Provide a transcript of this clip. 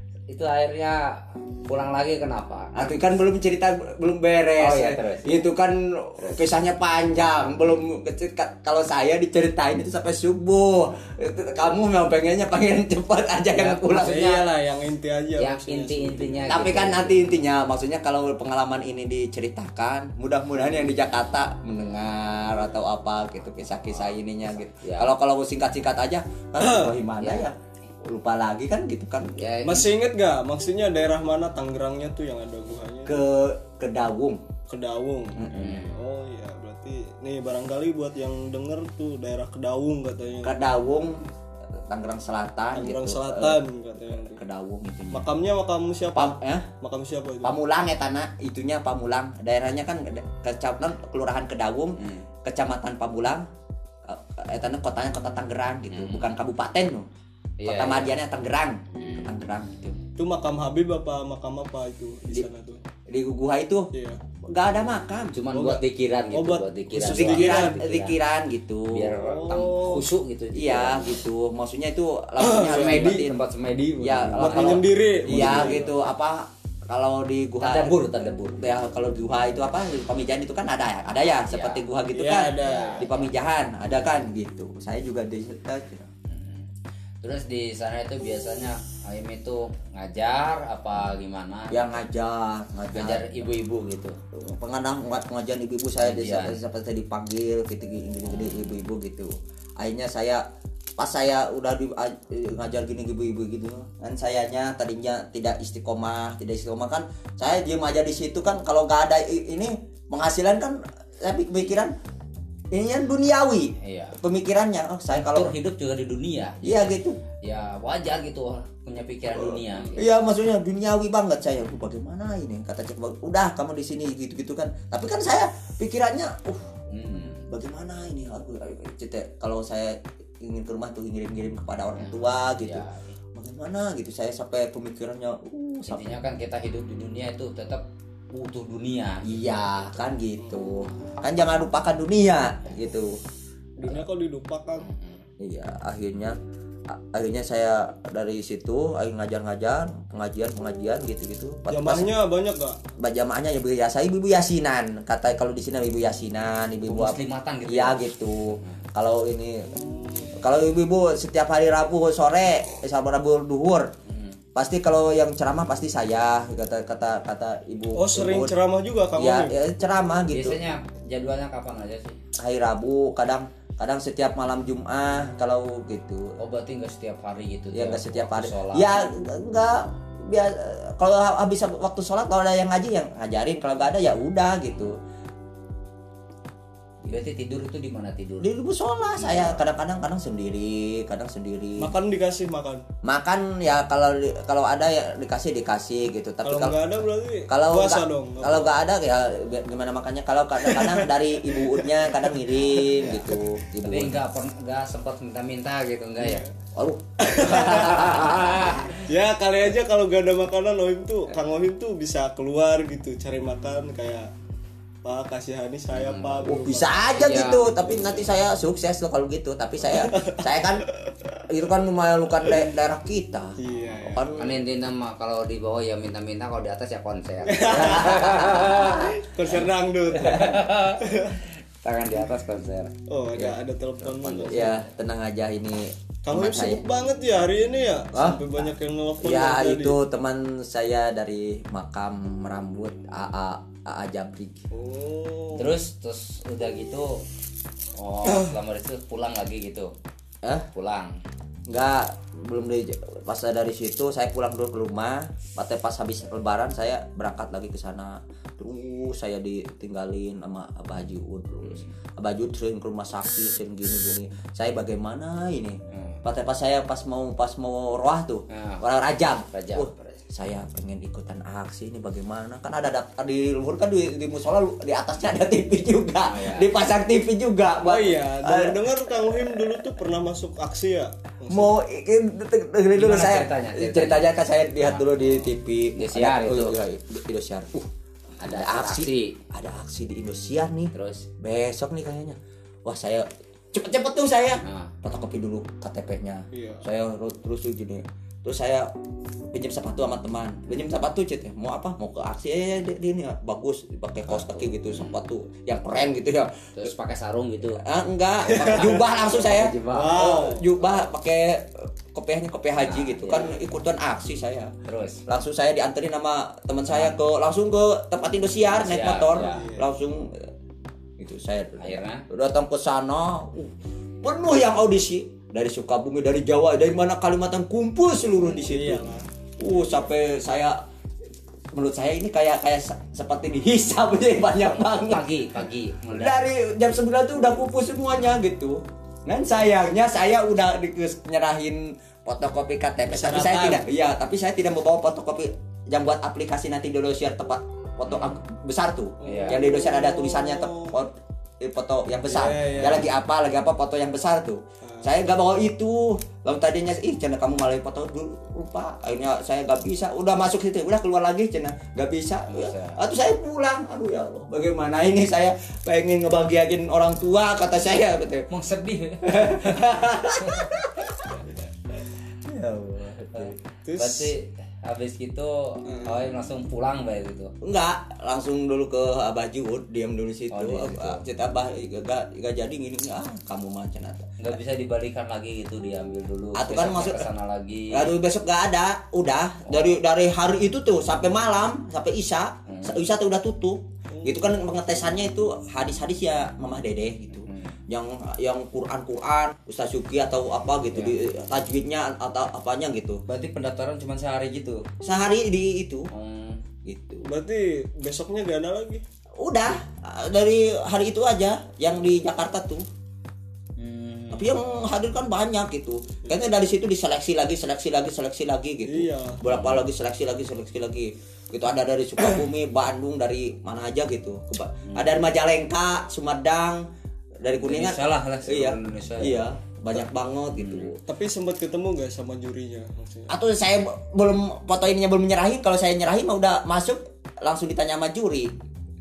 itu akhirnya pulang lagi kenapa Atau kan belum cerita belum beres. Oh, iya, terus. Itu kan kisahnya panjang, belum ka- kalau saya diceritain itu sampai subuh. Itu, Kamu memang pengennya pengen cepat aja yang pulang. Ya, maksudnya- Iyalah yang inti aja. Iya, yang maksudnya. inti-intinya Tapi gitu. kan nanti intinya maksudnya kalau pengalaman ini diceritakan, mudah-mudahan yang di Jakarta mendengar atau apa gitu kisah-kisah ininya gitu. Ya. Kalau kalau singkat-singkat aja, kan oh, gimana ya? Ya. Lupa lagi kan gitu kan ya, Masih inget gak maksudnya daerah mana Tangerangnya tuh yang ada guhanya? ke ke Dawung. Kedawung. Oh iya, berarti nih barangkali buat yang denger tuh daerah Kedawung katanya. Ke Dawung Tangerang Selatan Tangerang gitu. Selatan katanya. ke Dawung itu. Makamnya makam siapa? Pam, eh? Makam siapa itu? Pamulang ya tanah, itunya Pamulang. Daerahnya kan kecamatan kelurahan Kedawung, kecamatan Pamulang. Eh tanah kotanya kota Tangerang gitu, bukan kabupaten loh. Hmm. Iya, kota iya. Hmm. Madiannya Tangerang, Tangerang gitu. Itu makam Habib apa makam apa itu di sana tuh? Di Guha itu Iya. nggak ada makam Cuman Oh, buat nggak. pikiran gitu, Oh, buat buat pikiran. khusus doang. pikiran pikiran. pikiran gitu Biar tam- khusuk gitu. iya gitu maksudnya itu lampunya harus Semedi, dimatiin. tempat semedi. Iya, Buat kalau- menyendiri. iya gitu apa kalau di gua Tadabur, tadabur. ya kalau di gua itu apa di pamijahan itu kan ada ya ada ya seperti gua gitu Iya, kan ada. di pamijahan ada kan gitu saya juga di eh, Terus di sana itu biasanya Aim itu ngajar apa gimana? yang ngajar ngajar Ngajar ibu-ibu gitu. pengadang pengajian ibu-ibu saya di Pengajian. seperti dipanggil gitu gini-gini ibu-ibu gitu akhirnya saya pas saya udah di, a- ngajar gini ibu-ibu gitu kan sayanya tadinya tidak istiqomah tidak istiqomah kan saya diem aja di situ kan kalau nggak ada i- ini penghasilan kan saya pikiran ini kan duniawi Iya. pemikirannya oh saya Kalau kalau hidup juga di dunia. iya gitu Ya wajar gitu punya pikiran dunia. gitu. Iya maksudnya duniawi banget saya. Aduh, bagaimana ini? Kata Cek Bang, udah kamu di sini gitu-gitu kan. Tapi kan saya pikirannya, uh Hmm. bagaimana ini? Aku Cete, kalau saya ingin ke rumah tuh ngirim-ngirim kepada orang tua gitu. Ya, Bagaimana gitu? Saya sampai pemikirannya, uh sampai intinya kan kita hidup di dunia itu tetap butuh dunia. Iya kan gitu. Kan jangan lupakan dunia gitu. dunia kok dilupakan Iya akhirnya a- akhirnya saya dari situ akhirnya ngajar-ngajar pengajian pengajian gitu-gitu Pas- pas- jamaahnya banyak gak jamaahnya ibu biasa ibu-ibu yasinan kata kalau di sini ibu yasinan ibu-ibu apa Muslimatan gitu. iya gitu kalau ini kalau ibu-ibu setiap hari Rabu sore eh, sama Rabu duhur Hmm. pasti kalau yang ceramah pasti saya kata kata kata ibu oh sering Ibu. ceramah juga kamu ya, nih ya, ceramah gitu Biasanya jadwalnya kapan aja sih? hari Rabu kadang kadang setiap malam Jumat kalau gitu Oh berarti nggak setiap hari gitu? ya tiap nggak setiap hari waktu sholat. ya nggak biar kalau habis waktu sholat kalau ada yang ngaji yang ngajarin kalau nggak ada ya udah gitu Berarti tidur itu di mana tidur? di musola saya kadang-kadang kadang sendiri kadang sendiri makan dikasih makan makan ya kalau di- kalau ada ya dikasih dikasih gitu tapi kalau kalau nggak ada berarti kalau puasa nggak- dong kalau nggak ada ya bi- gimana makannya kalau kadang-kadang dari ibu utnya kadang ngirim gitu ibu Tapi nggak pernah nggak sempat minta-minta gitu enggak Iya. ya? Aduh, ya kali aja kalau gak ada makanan Ohim tuh Kang Ohim tuh bisa keluar gitu cari makan kayak Pak kasihani saya Pak Oh, belum bisa aja Iya. gitu tapi nanti saya sukses loh kalau gitu tapi saya saya kan itu kan memalukan da- daerah kita makan." iya ya. kan Kan intinya mah kalau di bawah ya minta-minta, kalau di atas ya konser. konser dangdut Ya. Tangan di atas konser. oh ada ada telepon juga ya tenang aja ini Kang Ohim teman saya sibuk banget ya hari ini ya sampai banyak yang nelfon ya dari tadi. itu teman saya dari makam merambut AA AA Jabrik oh Terus terus udah gitu, oh selama itu pulang lagi gitu, eh pulang. Enggak, belum di pas dari situ saya pulang dulu ke rumah. Pas pas habis lebaran saya berangkat lagi ke sana. Terus saya ditinggalin sama Abah Haji Ud terus. Abah Haji Ud sering ke rumah sakit sering gini gini. Saya bagaimana ini? Hmm. Pas pas saya pas mau pas mau roah tuh. Hmm. Orang rajab. Rajab. Wah, saya pengen ikutan aksi ini bagaimana kan ada daftar di luhur kan di, di musola di atasnya ada TV juga Oh, iya. dipasang TV juga oh buat- iya eh, dengar dengar Kang Ohim dulu tuh pernah masuk aksi ya mau ingin dengerin dulu Iya Gimana saya ceritanya? ceritanya, Ceritanya. kan saya lihat dulu di TV Indosiar Ada- itu. oh, iya, iya, Indosiar uh Ada ada, aksi. aksi. ada aksi di Indosiar nih Terus, besok nih kayaknya wah saya cepet-cepet tuh saya nah, fotokopi dulu KTP-nya Iya. saya ru- terus tuh gini terus saya pinjam sepatu sama teman pinjam sepatu cet ya mau apa mau ke aksi eh di, di ini ya. bagus pakai kaos kaki gitu sepatu yang keren gitu ya terus pakai sarung gitu. ah, enggak pakai jubah langsung saya Oh, Jebak. wow jubah pakai eh, kopiahnya kopiah haji Nah, gitu iya. kan ikutan aksi saya Terus, langsung saya dianterin sama teman saya ke langsung ke tempat Indosiar naik Indosiar, motor iya. langsung eh, itu saya Akhirnya? datang ke sana uh, penuh yang audisi dari Sukabumi dari Jawa dari mana Kalimantan kumpul seluruh di sini Iya. Iyalah. uh sampai saya menurut saya ini kayak kayak se- seperti dihisap jadi banyak banget pagi pagi meledak. dari jam 9 tuh udah kumpul semuanya gitu dan sayangnya saya udah di- nyerahin fotokopi KTP tapi saya Persyaratan. tidak iya tapi saya tidak membawa fotokopi yang buat aplikasi nanti di Indosiar tempat foto ag- besar tuh Hmm. Iya. yang di Indosiar ada tulisannya te- fo- eh, foto yang besar Iya, iya. ya lagi apa lagi apa foto yang besar tuh Hmm. saya nggak bawa itu lalu tadinya ih cina kamu malah foto dulu lupa akhirnya saya nggak bisa udah masuk situ udah keluar lagi cina nggak bisa Nggak bisa. atau saya pulang aduh ya Allah bagaimana ini saya pengen ngebahagiain orang tua kata saya gitu Emang ya sedih. Hmm. Allah Terus? berarti habis gitu oh langsung pulang kayak gitu Enggak, langsung dulu ke Abah Juhud, diam dulu situ. Oh, diam situ. Abah, cerita Abah enggak enggak jadi gini, ah kamu macam apa. nggak bisa dibalikan lagi gitu diambil dulu Ah, itu kan besoknya maksud- Ah, kesana lagi Lalu besok gak ada, udah dari dari hari itu tuh sampai malam sampai isya, Hmm. isya tuh udah tutup. Itu kan pengetesannya itu hadis-hadis ya Mamah Dedeh gitu. Hmm. Yang yang Quran-Quran, Ustaz Suki atau apa gitu Iya. di tajwidnya atau apanya gitu. berarti pendaftaran cuma sehari gitu Sehari di itu Hmm, gitu. Berarti besoknya gak ada lagi. Udah eh, dari hari itu aja yang di Jakarta tuh. hmm. tapi yang hadir kan banyak gitu kayaknya dari situ diseleksi lagi seleksi lagi seleksi lagi gitu Iya. berapa lagi seleksi lagi seleksi lagi gitu ada dari Sukabumi Bandung dari mana aja gitu Keba- Hmm. ada dari Majalengka Sumedang dari Kuningan Indonesia lah, lah, iya seluruh Indonesia. iya banyak Hmm. banget gitu Tapi sempat ketemu gak sama jurinya maksudnya? atau saya b- belum foto ininya belum nyerahin kalau saya nyerahin mah udah masuk langsung ditanya sama juri